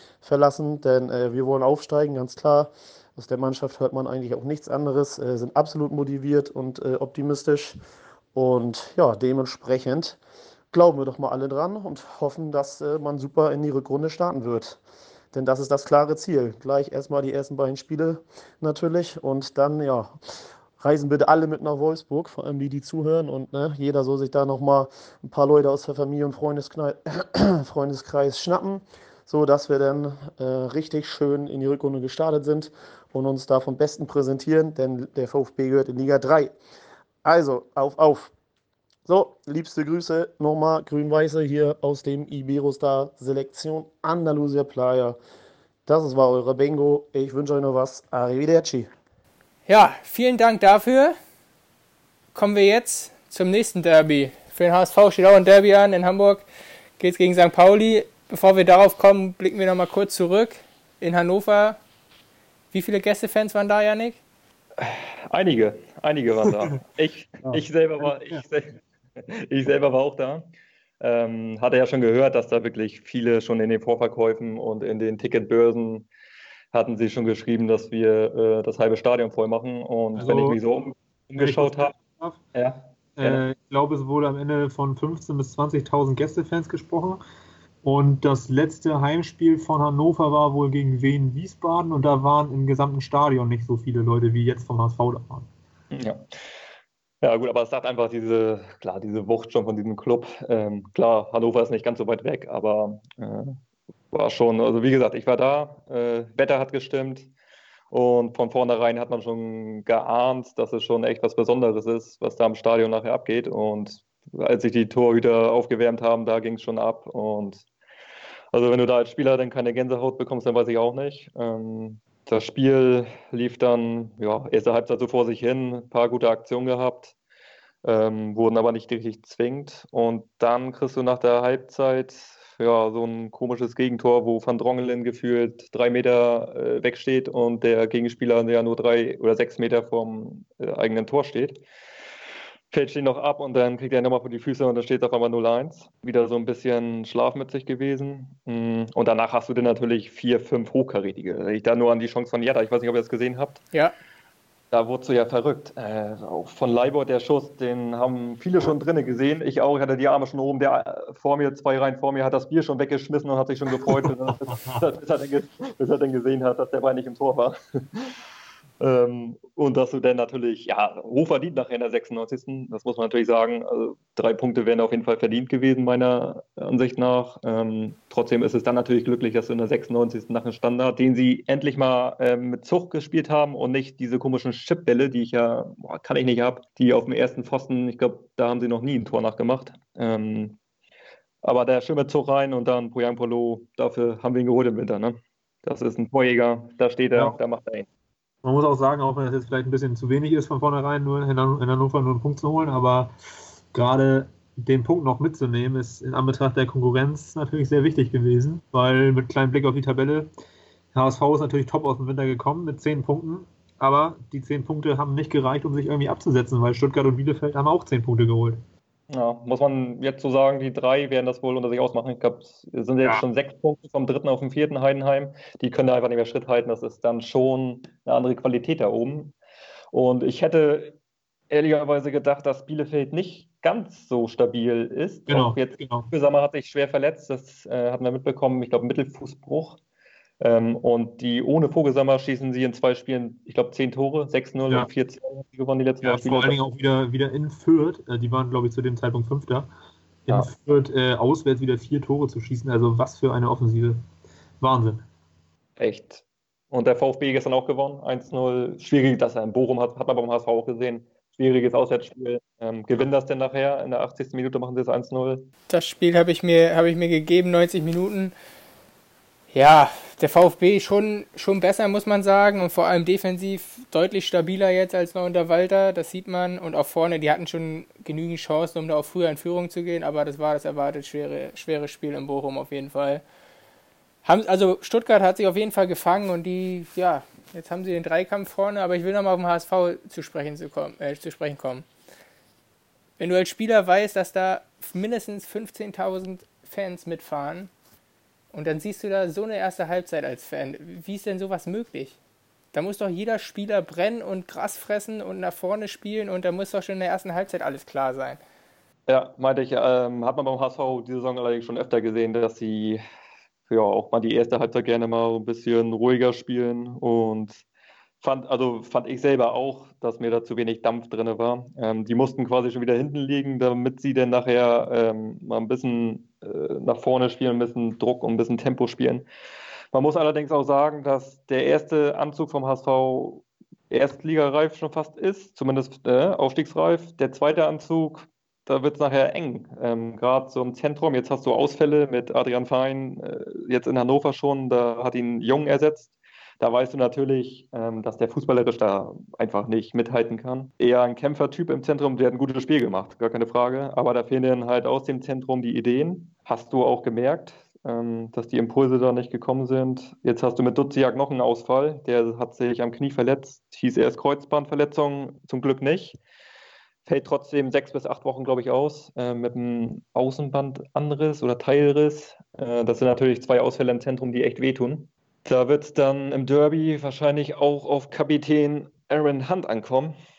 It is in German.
verlassen, denn äh, wir wollen aufsteigen, ganz klar. Aus der Mannschaft hört man eigentlich auch nichts anderes, äh, sind absolut motiviert und äh, optimistisch und ja, dementsprechend glauben wir doch mal alle dran und hoffen, dass äh, man super in die Rückrunde starten wird. Denn das ist das klare Ziel. Gleich erstmal die ersten beiden Spiele natürlich und dann ja reisen bitte alle mit nach Wolfsburg, vor allem die, die zuhören. Und ne, jeder soll sich da nochmal ein paar Leute aus der Familie und Freundeskreis schnappen, sodass wir dann äh, richtig schön in die Rückrunde gestartet sind und uns da vom Besten präsentieren, denn der VfB gehört in Liga 3. Also, auf, auf! So, liebste Grüße nochmal, Grün-Weiße hier aus dem Iberostar Selektion Andalusia Playa. Das war eure Bingo. Ich wünsche euch noch was. Arrivederci. Ja, vielen Dank dafür. Kommen wir jetzt zum nächsten Derby. Für den HSV steht auch ein Derby an. In Hamburg geht es gegen St. Pauli. Bevor wir darauf kommen, blicken wir nochmal kurz zurück. In Hannover. Wie viele Gästefans waren da, Janik? Einige, einige waren da. Ich, ich, selber, war, ich, ich selber war auch da. Ähm, hatte ja schon gehört, dass da wirklich viele schon in den Vorverkäufen und in den Ticketbörsen hatten sie schon geschrieben, dass wir äh, das halbe Stadion voll machen. Und also, wenn ich mich so umgeschaut habe. Ja, äh, ich glaube, es wurde am Ende von 15.000 bis 20.000 Gästefans gesprochen. Und das letzte Heimspiel von Hannover war wohl gegen Wien Wiesbaden und da waren im gesamten Stadion nicht so viele Leute wie jetzt vom HSV da waren. Ja. Ja, gut, aber es sagt einfach diese, klar, diese Wucht schon von diesem Club. Ähm, klar, Hannover ist nicht ganz so weit weg, aber äh, war schon, also wie gesagt, ich war da, äh, Wetter hat gestimmt und von vornherein hat man schon geahnt, dass es schon echt was Besonderes ist, was da im Stadion nachher abgeht. Und als sich die Torhüter aufgewärmt haben, da ging es schon ab. Und also wenn du da als Spieler dann keine Gänsehaut bekommst, dann weiß ich auch nicht. Ähm, das Spiel lief dann, ja, erste Halbzeit so vor sich hin, ein paar gute Aktionen gehabt. ähm, wurden aber nicht richtig zwingend. Und dann kriegst du nach der Halbzeit ja, so ein komisches Gegentor, wo Van Drongelen gefühlt drei Meter äh, wegsteht und der Gegenspieler ja nur drei oder sechs Meter vom äh, eigenen Tor steht. Fällt ihn noch ab und dann kriegt er nochmal vor die Füße und dann steht es auf einmal 0-1. Wieder so ein bisschen Schlaf mit sich gewesen. Mm, und danach hast du dann natürlich vier, fünf hochkarätige. Ich da nur an die Chance von Jetta, ich weiß nicht, ob ihr das gesehen habt. Ja. Da wurdest du ja verrückt. Äh, auch von Leibert der Schuss, den haben viele schon drinnen gesehen. Ich auch, ich hatte die Arme schon oben. Der äh, vor mir, zwei Reihen vor mir, hat das Bier schon weggeschmissen und hat sich schon gefreut, bis, er denn, bis er dann gesehen hat, dass der Bein nicht im Tor war. Ähm, und dass du dann natürlich, ja, hoch verdient nachher in der 96. Das muss man natürlich sagen. Also, drei Punkte wären auf jeden Fall verdient gewesen, meiner Ansicht nach. Ähm, trotzdem ist es dann natürlich glücklich, dass du in der 96. nach dem Standard, den sie endlich mal ähm, mit Zug gespielt haben und nicht diese komischen Chipbälle, die ich ja, boah, kann ich nicht ab, die auf dem ersten Pfosten, ich glaube, da haben sie noch nie ein Tor nachgemacht. Ähm, aber der schöne Zug rein und dann Poyang Polo, dafür haben wir ihn geholt im Winter. Ne? Das ist ein Torjäger, da steht er, ja. da macht er ihn. Man muss auch sagen, auch wenn das jetzt vielleicht ein bisschen zu wenig ist, von vornherein nur in Hannover nur einen Punkt zu holen, aber gerade den Punkt noch mitzunehmen, ist in Anbetracht der Konkurrenz natürlich sehr wichtig gewesen, weil mit kleinem Blick auf die Tabelle, HSV ist natürlich top aus dem Winter gekommen mit zehn Punkten, aber die zehn Punkte haben nicht gereicht, um sich irgendwie abzusetzen, weil Stuttgart und Bielefeld haben auch zehn Punkte geholt. Ja, muss man jetzt so sagen, die drei werden das wohl unter sich ausmachen. Ich glaube, es sind jetzt ja. schon sechs Punkte vom dritten auf dem vierten Heidenheim. Die können da einfach nicht mehr Schritt halten. Das ist dann schon eine andere Qualität da oben. Und ich hätte ehrlicherweise gedacht, dass Bielefeld nicht ganz so stabil ist. Genau. Auch jetzt genau. Sommer hat sich schwer verletzt. Das äh, hatten wir mitbekommen. Ich glaube, Mittelfußbruch. Ähm, und die ohne Vogelsammer schießen sie in zwei Spielen, ich glaube, zehn Tore, 6-0 ja. und 4-2 gewonnen die letzten ja, Spiele. Vor allen Dingen auch wieder, wieder in Fürth. Äh, die waren, glaube ich, zu dem Zeitpunkt Fünfter. In ja. Fürth äh, auswärts wieder vier Tore zu schießen. Also was für eine Offensive. Wahnsinn. Echt. Und der VfB gestern auch gewonnen. 1-0. Schwierig, dass er in Bochum hat, hat man beim HSV auch gesehen. Schwieriges Auswärtsspiel. Ähm, gewinnen das denn nachher? In der 80. Minute machen sie es 1-0. Das Spiel habe ich, mir, hab ich mir gegeben, 90 Minuten. Ja, der VfB schon, schon besser, muss man sagen. Und vor allem defensiv deutlich stabiler jetzt als noch unter Walter. Das sieht man. Und auch vorne, die hatten schon genügend Chancen, um da auch früher in Führung zu gehen. Aber das war das erwartet schwere, schwere Spiel in Bochum auf jeden Fall. Haben, also Stuttgart hat sich auf jeden Fall gefangen und die, ja, jetzt haben sie den Dreikampf vorne. Aber ich will nochmal auf den HSV zu sprechen, zu, kommen, äh, zu sprechen kommen. Wenn du als Spieler weißt, dass da mindestens 15.000 Fans mitfahren, und dann siehst du da so eine erste Halbzeit als Fan. Wie ist denn sowas möglich? Da muss doch jeder Spieler brennen und Gras fressen und nach vorne spielen und da muss doch schon in der ersten Halbzeit alles klar sein. Ja, meinte ich, ähm, hat man beim HSV diese Saison allerdings schon öfter gesehen, dass sie ja auch mal die erste Halbzeit gerne mal ein bisschen ruhiger spielen und fand, also fand ich selber auch, dass mir da zu wenig Dampf drin war. Ähm, die mussten quasi schon wieder hinten liegen, damit sie dann nachher ähm, mal ein bisschen äh, nach vorne spielen, ein bisschen Druck und ein bisschen Tempo spielen. Man muss allerdings auch sagen, dass der erste Anzug vom HSV erstligareif schon fast ist, zumindest äh, aufstiegsreif. Der zweite Anzug, da wird es nachher eng. Ähm, Gerade so im Zentrum, jetzt hast du Ausfälle mit Adrian Fein, äh, jetzt in Hannover schon, da hat ihn Jung ersetzt da weißt du natürlich, ähm, dass der fußballerisch da einfach nicht mithalten kann. Eher ein Kämpfertyp im Zentrum, der hat ein gutes Spiel gemacht, gar keine Frage. Aber da fehlen dann halt aus dem Zentrum die Ideen. Hast du auch gemerkt, ähm, dass die Impulse da nicht gekommen sind. Jetzt hast du mit Duziak noch einen Ausfall. Der hat sich am Knie verletzt, hieß erst Kreuzbandverletzung, zum Glück nicht fällt trotzdem sechs bis acht Wochen, glaube ich, aus, äh, mit einem Außenbandanriss oder Teilriss. Äh, das sind natürlich zwei Ausfälle im Zentrum, die echt wehtun. Da wird es dann im Derby wahrscheinlich auch auf Kapitän Aaron Hunt ankommen.